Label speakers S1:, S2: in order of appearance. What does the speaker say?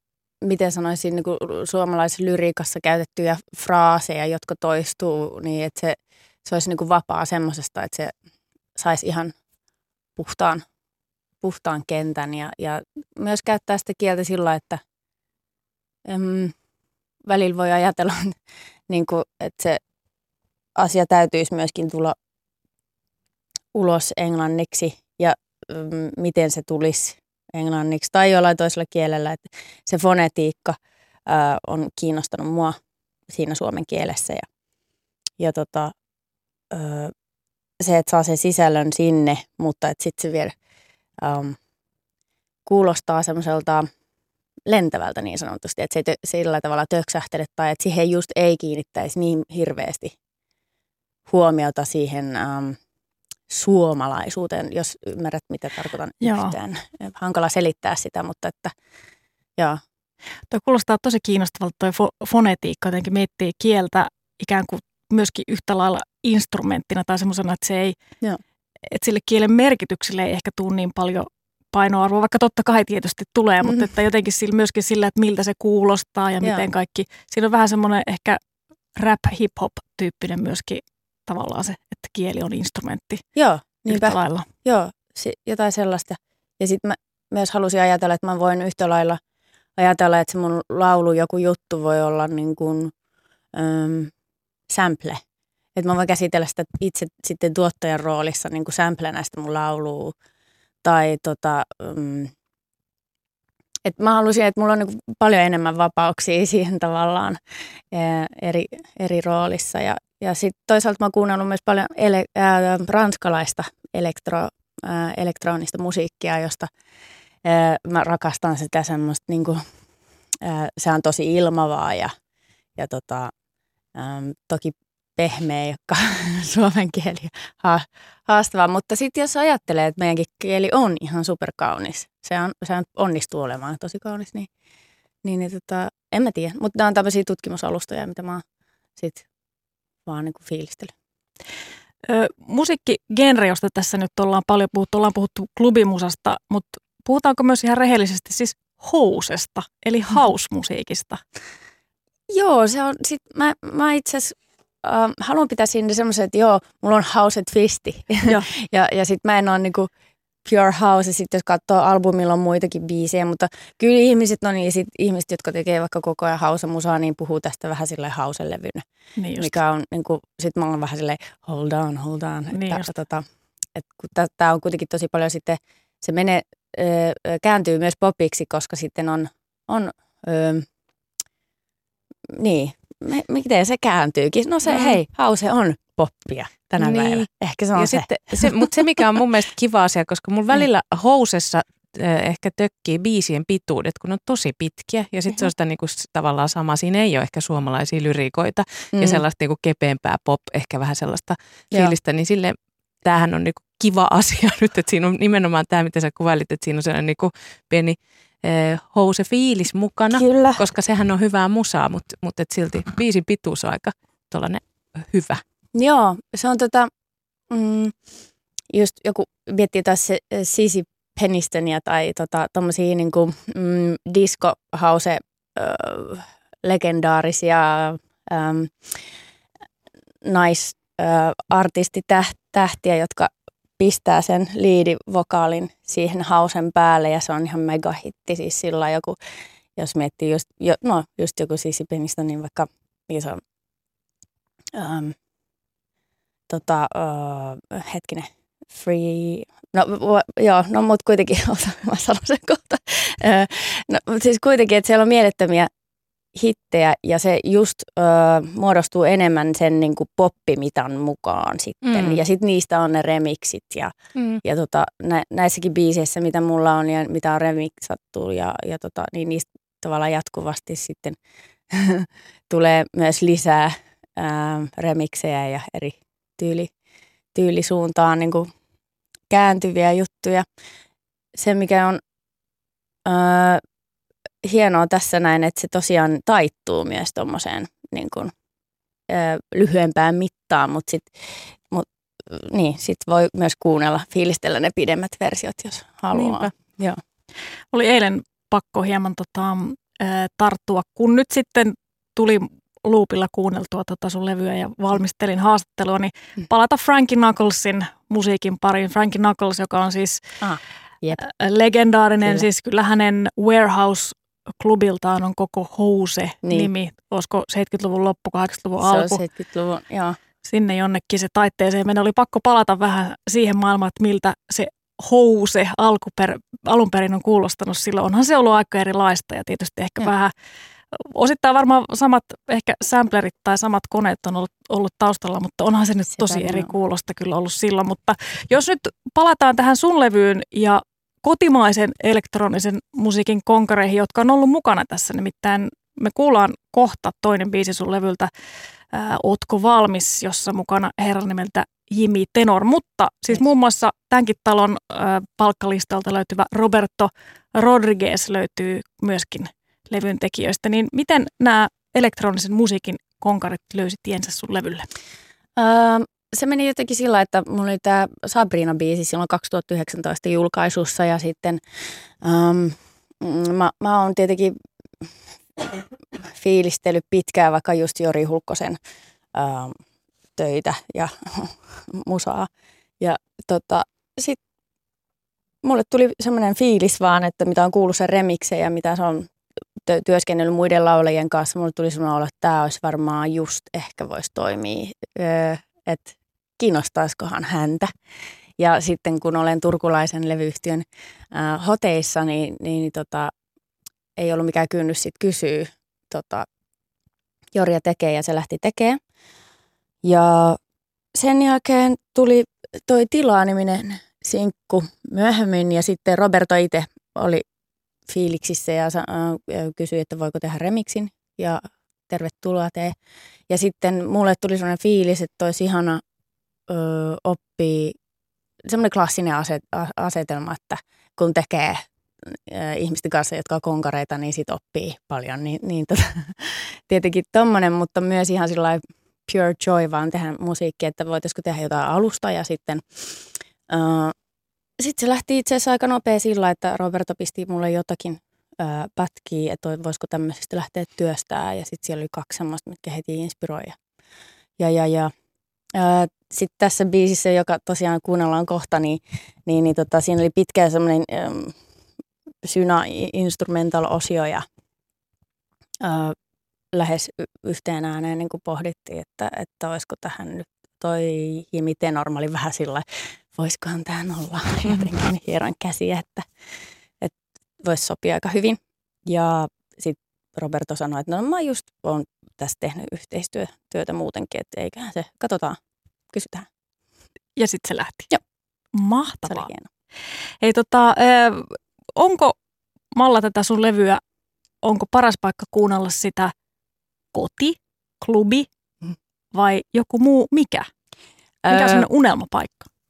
S1: miten sanoisin, niin suomalaisessa lyriikassa käytettyjä fraaseja, jotka toistuu, niin että se, se olisi niin vapaa semmoisesta, että se saisi ihan puhtaan, puhtaan kentän ja, ja myös käyttää sitä kieltä sillä, että äm, välillä voi ajatella, niin kuin, että se asia täytyisi myöskin tulla ulos englanniksi ja mm, miten se tulisi englanniksi tai jollain toisella kielellä. Että se fonetiikka ää, on kiinnostanut mua siinä suomen kielessä ja, ja tota, ää, se, että saa sen sisällön sinne, mutta että sitten se vielä äm, kuulostaa semmoiselta lentävältä niin sanotusti, että se ei sillä tavalla töksähtele tai että siihen just ei kiinnittäisi niin hirveästi huomiota siihen äm, suomalaisuuteen, jos ymmärrät, mitä tarkoitan joo. yhtään. Hankala selittää sitä, mutta että joo.
S2: Tuo kuulostaa tosi kiinnostavalta tuo fo- fonetiikka, jotenkin miettii kieltä ikään kuin myöskin yhtä lailla instrumenttina tai semmoisena, että se ei, joo. että sille kielen merkitykselle ei ehkä tule niin paljon painoarvoa, vaikka totta kai tietysti tulee, mm-hmm. mutta että jotenkin sillä, myöskin sillä, että miltä se kuulostaa ja Joo. miten kaikki. Siinä on vähän semmoinen ehkä rap, hip-hop tyyppinen myöskin tavallaan se, että kieli on instrumentti.
S1: Joo, niinpä.
S2: Yhtä lailla.
S1: Joo, si- jotain sellaista. Ja sitten mä myös halusin ajatella, että mä voin yhtä lailla ajatella, että se mun laulu, joku juttu voi olla niin kuin äm, sample. Että mä voin käsitellä sitä itse sitten tuottajan roolissa niin kuin samplenä sitä mun laulua. Tai tota, äm, et mä halusin, että mulla on niin paljon enemmän vapauksia siihen tavallaan eri, eri roolissa. Ja, ja sitten toisaalta mä oon kuunnellut myös paljon ele, ää, ranskalaista elektro, ää, elektronista musiikkia, josta ää, mä rakastan sitä semmoista, niin kuin, se on tosi ilmavaa ja, ja tota, ää, toki pehmeä, joka suomen kieli ha, haastavaa. Mutta sitten jos ajattelee, että meidänkin kieli on ihan superkaunis, se, on, se on, onnistuu olemaan tosi kaunis, niin, niin, niin tota, en mä tiedä. Mutta nämä on tämmöisiä tutkimusalustoja, mitä mä sitten vaan niin fiilistelen.
S2: Ö, musiikkigenre, josta tässä nyt ollaan paljon puhuttu, ollaan puhuttu klubimusasta, mutta puhutaanko myös ihan rehellisesti siis housesta, eli hausmusiikista?
S1: Joo, se on, sit mä, mä itse asiassa äh, haluan pitää siinä semmoisen, että joo, mulla on house twisti. ja, ja sitten mä en ole niinku pure house, sitten jos katsoo albumilla on muitakin biisejä, mutta kyllä ihmiset, no niin, sit ihmiset, jotka tekee vaikka koko ajan house-musaa, niin puhuu tästä vähän silleen house-levynä. Niin mikä on, niin kuin, sit mä olen vähän silleen, hold on, hold on. Niin että, tota, että tämä on kuitenkin tosi paljon sitten, se menee, ö, kääntyy myös popiksi, koska sitten on, on ö, niin, me, miten se kääntyykin? No se, mm. hei, hause on poppia tänä niin. päivänä. Ehkä se on ja se. Sitten,
S3: se mutta se, mikä on mun mielestä kiva asia, koska mun välillä housessa äh, ehkä tökkii biisien pituudet, kun ne on tosi pitkiä. Ja sitten se on sitä niinku, tavallaan sama. Siinä ei ole ehkä suomalaisia lyrikoita mm. ja sellaista niinku kepeämpää pop, ehkä vähän sellaista Joo. fiilistä. Niin sille tämähän on niinku kiva asia nyt, että siinä on nimenomaan tämä, mitä sä kuvailit, että siinä on sellainen niinku pieni eh, house fiilis mukana, Kyllä. koska sehän on hyvää musaa, mutta, mutta et silti biisin pituus on aika hyvä.
S1: Joo, se on tota, mm, just joku miettii taas se Sisi Penistonia tai tota, tommosia niinku, mm, disco house äh, legendaarisia ähm, naisartistitähtiä, jotka pistää sen liidivokaalin siihen hausen päälle ja se on ihan mega hitti. Siis sillä joku, jos miettii just, jo, no just joku Sissi Penistä, niin vaikka on, ähm, tota, uh, hetkinen, free, no joo, no mutta kuitenkin, mä sanon sen kohta. Äh, no siis kuitenkin, että siellä on mielettömiä hittejä ja se just ö, muodostuu enemmän sen niin kuin poppimitan mukaan sitten. Mm. Ja sitten niistä on ne remiksit ja, mm. ja tota, nä, näissäkin biiseissä, mitä mulla on ja mitä on remiksattu ja, ja tota, niin niistä tavallaan jatkuvasti sitten tulee myös lisää ää, remiksejä ja eri tyyli, tyylisuuntaan niin kuin kääntyviä juttuja. Se, mikä on ää, hienoa tässä näin, että se tosiaan taittuu myös tuommoiseen niin kuin, ö, lyhyempään mittaan, mutta sitten mut, niin, sit voi myös kuunnella, fiilistellä ne pidemmät versiot, jos haluaa. Niinpä. Joo.
S2: Oli eilen pakko hieman tota, ö, tarttua, kun nyt sitten tuli luupilla kuunneltua tota sun levyä ja valmistelin haastattelua, niin mm. palata Frankie Knucklesin musiikin pariin. Frankie Knuckles, joka on siis ah, yep. legendaarinen, kyllä. siis kyllä hänen Warehouse klubiltaan on koko House-nimi. Niin. Olisiko 70-luvun loppu, 80-luvun alku?
S1: Se on 70-luvun, joo.
S2: Sinne jonnekin se taitteeseen meni. Oli pakko palata vähän siihen maailmaan, että miltä se House alkuper, alun perin on kuulostanut silloin. Onhan se ollut aika erilaista ja tietysti ehkä ja. vähän osittain varmaan samat ehkä samplerit tai samat koneet on ollut, ollut taustalla, mutta onhan se nyt Sitä tosi eri kuulosta kyllä ollut silloin. Mutta jos nyt palataan tähän sun levyyn ja kotimaisen elektronisen musiikin konkareihin, jotka on ollut mukana tässä. Nimittäin me kuullaan kohta toinen biisi sun levyltä, ää, Ootko valmis, jossa mukana herran nimeltä Jimmy Tenor, mutta siis muun muassa tämänkin talon ää, palkkalistalta löytyvä Roberto Rodriguez löytyy myöskin levyn tekijöistä. Niin miten nämä elektronisen musiikin konkarit löysi tiensä sun levylle?
S1: Ähm, se meni jotenkin sillä, että mulla oli tämä Sabrina-biisi silloin 2019 julkaisussa ja sitten um, mä, mä oon tietenkin fiilistellyt pitkään vaikka just Jori Hulkkosen um, töitä ja musaa. Ja tota, sitten mulle tuli semmoinen fiilis vaan, että mitä on kuullut sen remiksejä, mitä se on työskennellyt muiden laulajien kanssa, mulle tuli semmoinen olo, että tämä olisi varmaan just ehkä voisi toimia. Öö, että kiinnostaisikohan häntä. Ja sitten kun olen turkulaisen levyyhtiön äh, hoteissa, niin, niin, tota, ei ollut mikään kynnys sitten kysyä. Tota, Jorja tekee ja se lähti tekemään. Ja sen jälkeen tuli toi Tilaa-niminen sinkku myöhemmin ja sitten Roberto itse oli fiiliksissä ja kysyi, että voiko tehdä remiksin ja tervetuloa tee. Ja sitten mulle tuli sellainen fiilis, että olisi ihana oppii semmoinen klassinen aset, asetelma, että kun tekee ihmisten kanssa, jotka on konkareita, niin sit oppii paljon. Niin, niin tota, tietenkin tommonen, mutta myös ihan sillä pure joy vaan tehdä musiikkia, että voitaisiko tehdä jotain alusta ja sitten ö, sitten se lähti itse asiassa aika nopea sillä, että Roberto pisti mulle jotakin ö, pätkiä, että voisiko tämmöisestä lähteä työstää. Ja sitten siellä oli kaksi semmoista, mitkä heti inspiroi. Ja, ja, ja sitten tässä biisissä, joka tosiaan kuunnellaan kohta, niin, niin, niin tota, siinä oli pitkä semmoinen ähm, syna instrumental osio ja äh, lähes yhteen ääneen niin kuin pohdittiin, että, että olisiko tähän nyt toi Jimi Tenor, oli vähän sillä voisikohan tähän olla jotenkin hieron käsiä, että, että voisi sopia aika hyvin. Ja sitten Roberto sanoi, että no mä just olen tässä tehnyt yhteistyötä muutenkin, että eiköhän se, katsotaan, kysytään.
S2: Ja sitten se lähti.
S1: Joo.
S2: Mahtavaa. Se oli hieno. Hei tota, onko Malla tätä sun levyä, onko paras paikka kuunnella sitä koti, klubi mm. vai joku muu mikä? Mikä on öö, unelmapaikka?